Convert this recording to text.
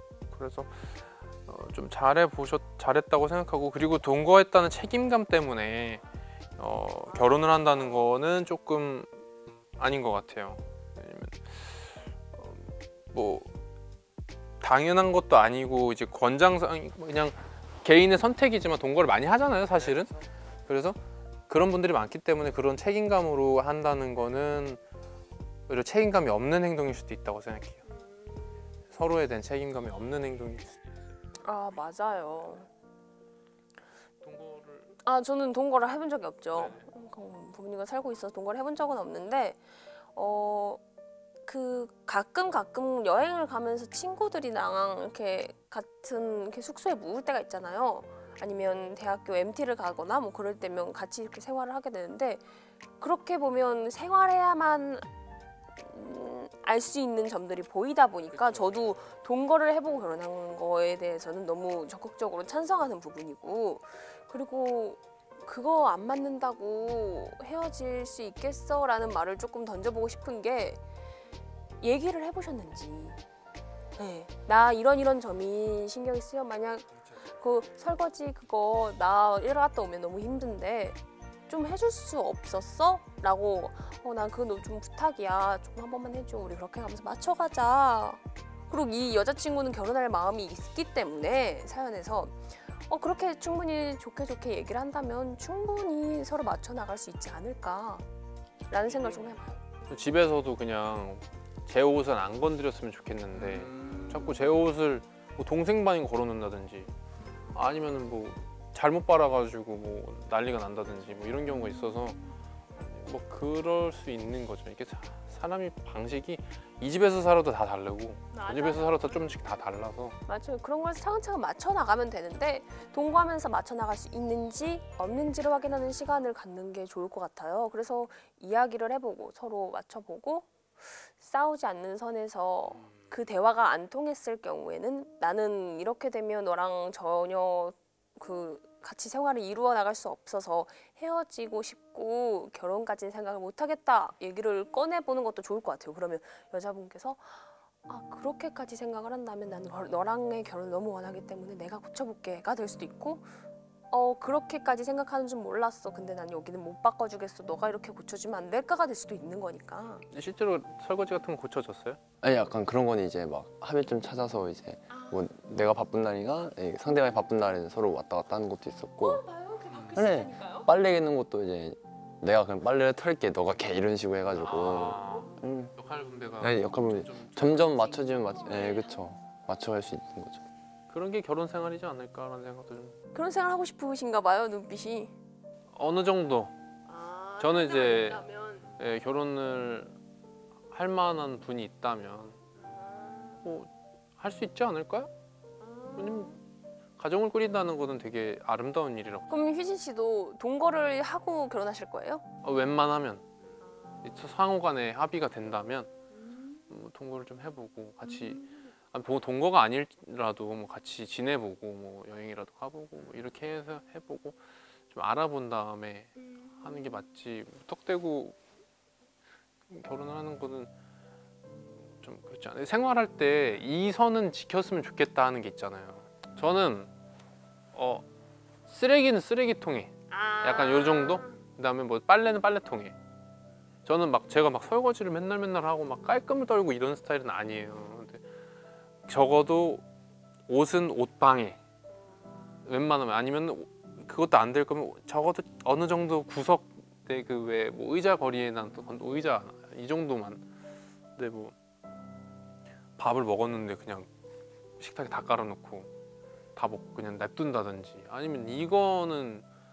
그래서 어, 좀 잘해 보셨 잘했다고 생각하고 그리고 동거했다는 책임감 때문에 어, 결혼을 한다는 거는 조금 아닌 것 같아요. 왜냐면 어, 뭐 당연한 것도 아니고 이제 권장상 그냥 개인의 선택이지만 동거를 많이 하잖아요, 사실은. 그래서 그런 분들이 많기 때문에 그런 책임감으로 한다는 거는 오히려 책임감이 없는 행동일 수도 있다고 생각해요. 서로에 대한 책임감이 없는 행동일 수도 있어요. 아 맞아요. 동거를 아 저는 동거를 해본 적이 없죠. 네. 그 부모님과 살고 있어서 동거를 해본 적은 없는데 어. 그 가끔 가끔 여행을 가면서 친구들이랑 이렇게 같은 이렇게 숙소에 묵을 때가 있잖아요. 아니면 대학교 MT를 가거나 뭐 그럴 때면 같이 이렇게 생활을 하게 되는데 그렇게 보면 생활해야만 음, 알수 있는 점들이 보이다 보니까 저도 동거를 해보고 결혼한 거에 대해서는 너무 적극적으로 찬성하는 부분이고 그리고 그거 안 맞는다고 헤어질 수 있겠어 라는 말을 조금 던져보고 싶은 게 얘기를 해보셨는지. 네, 나 이런 이런 점이 신경이 쓰여. 만약 그 설거지 그거 나 일을 갔다 오면 너무 힘든데 좀 해줄 수 없었어? 라고. 어난 너무 좀 부탁이야. 조금 한 번만 해줘. 우리 그렇게 가면서 맞춰가자. 그리고 이 여자친구는 결혼할 마음이 있기 때문에 사연에서. 어 그렇게 충분히 좋게 좋게 얘기를 한다면 충분히 서로 맞춰 나갈 수 있지 않을까? 라는 생각을 좀 해봐요. 집에서도 그냥 제 옷은 안 건드렸으면 좋겠는데 자꾸 제 옷을 뭐 동생 방에 걸어놓는다든지 아니면은 뭐 잘못 빨아가지고 뭐 난리가 난다든지 뭐 이런 경우가 있어서 뭐 그럴 수 있는 거죠. 이게 사, 사람이 방식이 이 집에서 살아도 다 다르고 저 집에서 살아도 조금씩 다 달라서 맞아요. 그런 걸 차근차근 맞춰 나가면 되는데 동거하면서 맞춰 나갈 수 있는지 없는지를 확인하는 시간을 갖는 게 좋을 것 같아요. 그래서 이야기를 해보고 서로 맞춰보고 싸우지 않는 선에서 그 대화가 안 통했을 경우에는 나는 이렇게 되면 너랑 전혀 그 같이 생활을 이루어 나갈 수 없어서 헤어지고 싶고 결혼까지는 생각을 못 하겠다 얘기를 꺼내 보는 것도 좋을 것 같아요. 그러면 여자분께서 아 그렇게까지 생각을 한다면 나는 너- 너랑의 결혼 너무 원하기 때문에 내가 고쳐볼게가 될 수도 있고 어 그렇게까지 생각하는 줄 몰랐어. 근데 난 여기는 못 바꿔주겠어. 너가 이렇게 고쳐주면 안 될까가 될 수도 있는 거니까. 실제로 설거지 같은 거 고쳐졌어요? 아니 약간 그런 건 이제 막 합의점 찾아서 이제 뭐 내가 바쁜 날이나 이 상대방이 바쁜 날에는 서로 왔다 갔다 하는 것도 있었고. 봐요. 그게 그래. 빨래 개는 것도 이제 내가 그냥 빨래를 털게 너가 개 이런 식으로 해가지고. 아, 음, 역할 분배가 네, 역할 분배. 좀 점점 맞춰지면 맞, 예, 그쵸. 맞춰갈 수 있는 거죠. 그런 게 결혼 생활이지 않을까라는 생각도 좀 그런 생활 하고 싶으신가 봐요 눈빛이. 어느 정도. 아, 저는 이제- 예, 결혼을 할 만한 분이 있다면 뭐 할 수 있지 않을까요? 왜냐면 가정을 꾸린다는 거는 되게 아름다운 일이라고. 그럼 휴진 씨도 동거를 하고 결혼하실 거예요? 어, 웬만하면. 상호간에 합의가 된다면 뭐 동거를 좀 해보고 같이 아, 뭐 동거가 아니라도 뭐 같이 지내보고 뭐 여행이라도 가보고 뭐 이렇게 해서 해보고 좀 알아본 다음에 하는 게 맞지 턱대고 결혼을 하는 거는 좀 그렇지 않아요 생활할 때 이 선은 지켰으면 좋겠다 하는 게 있잖아요 저는 어 쓰레기는 쓰레기통에 약간 요 정도? 그다음에 뭐 빨래는 빨래통에. 저는 막 제가 막 설거지를 맨날 맨날 하고 막 깔끔을 떨고 이런 스타일은 아니에요. 적어도 옷은 옷방에 웬만하면 아니면 오- 그것도 안 될 거면 적어도 어느 정도 구석대 그왜 뭐 의자 거리에 난또 의자 이 정도만. 근데 뭐 밥을 먹었는데 그냥 식탁에 다 깔아놓고 다 먹고 그냥 냅둔다든지 아니면 이거는